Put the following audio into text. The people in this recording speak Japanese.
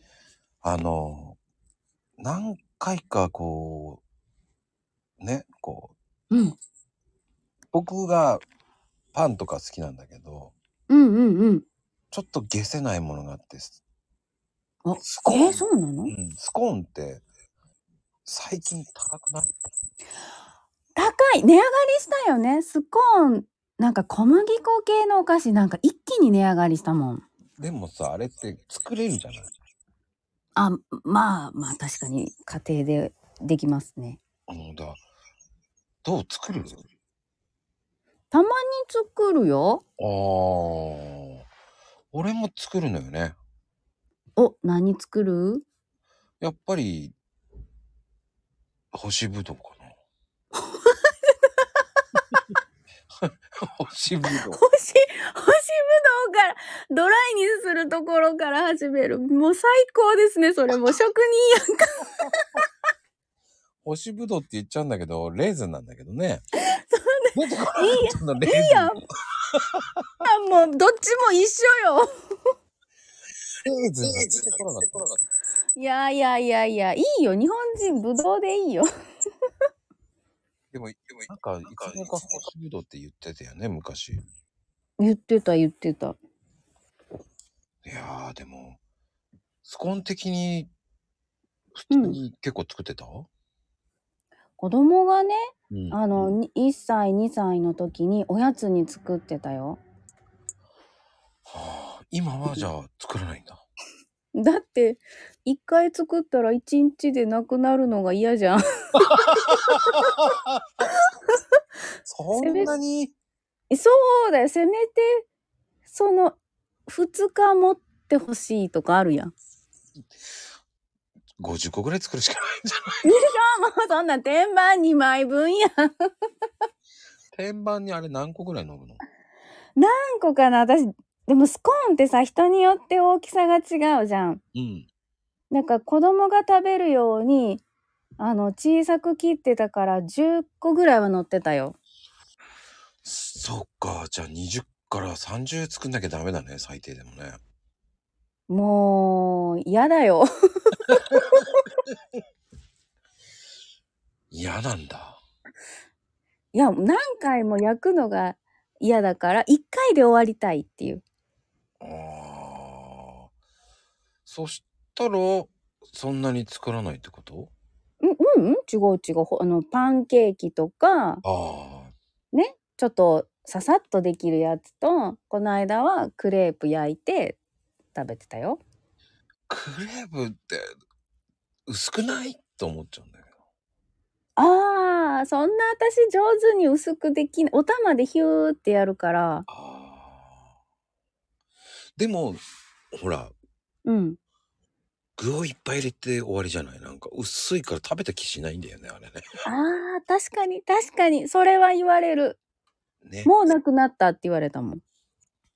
あの、何回かこう、ね、こうん。う、僕がパンとか好きなんだけど、うんうんうん。ちょっと解せないものがあって、スあ、スえコえ、ーンそうなの？うん、スコーンって最近高くない？高い、値上がりしたよね。スコーン、なんか小麦粉系のお菓子、なんか一気に値上がりしたもん。でもさ、あれって作れるじゃない？あ、まあ、まあ、確かに家庭でできますね。あの、だどう作る？たまに作るよ。ああ、俺も作るのよね。お、何作る？やっぱり干しぶどうかな。干しぶど う。干し干しぶどうからドライにするところから始める。もう最高ですね、 それもう職人やんか。干しぶどうって言っちゃうんだけど、レーズンなんだけどね。そう出てこなね、いかいっやたの、レいーい ズン。やん。あ、もうどっちも一緒よ。レーズンが出てこなかった。いやいやいやいや、いいよ。日本人ぶどうでいいよ。でも、なんかいつの間にか干しぶどうって言ってたよね、昔。い 言ってた言ってた。やー、でも、スコーン的に普う通ん。に結構作ってた子供がね、うん。あの、に1歳、2歳の時におやつに作ってたよ。はあ、今はじゃあ作らないんだ。だって、1回作ったら1日でなくなるのが嫌じゃ ん。そせんめなにそうだよ。せめて、その、2日持ってほしいとかあるやん。 50個ぐらい作るしかないんじゃないでしょもう そんな天板2枚分やん。 天板にあれ何個ぐらい乗るの何個かな私、でもスコーンってさ、人によって大きさが違うじゃん。うん。なんか子供が食べるようにあの小さく切ってたから10個ぐらいは乗ってたよ。そっか、じゃあ20から30作んなきゃダメだね、最低でもね。もう嫌だよ。 嫌なんだ。いや何回も焼くのが嫌だから1回で終わりたいっていう。ああ。そしたら、そんなに作らないってことうんうんうん違う違うほあのパンケーキとかああ。ねちょっとささっとできるやつとこの間はクレープ焼いて食べてたよ。クレープって薄くないと思っちゃうんだけど。あーそんな私上手に薄くできないお玉でヒューってやるからああ。でも、ほら、うん具をいっぱい入れて終わりじゃないなんか薄いから食べた気しないんだよね、あれね。ああ、確かに、確かに、それは言われる。ね。もうなくなったって言われたもん。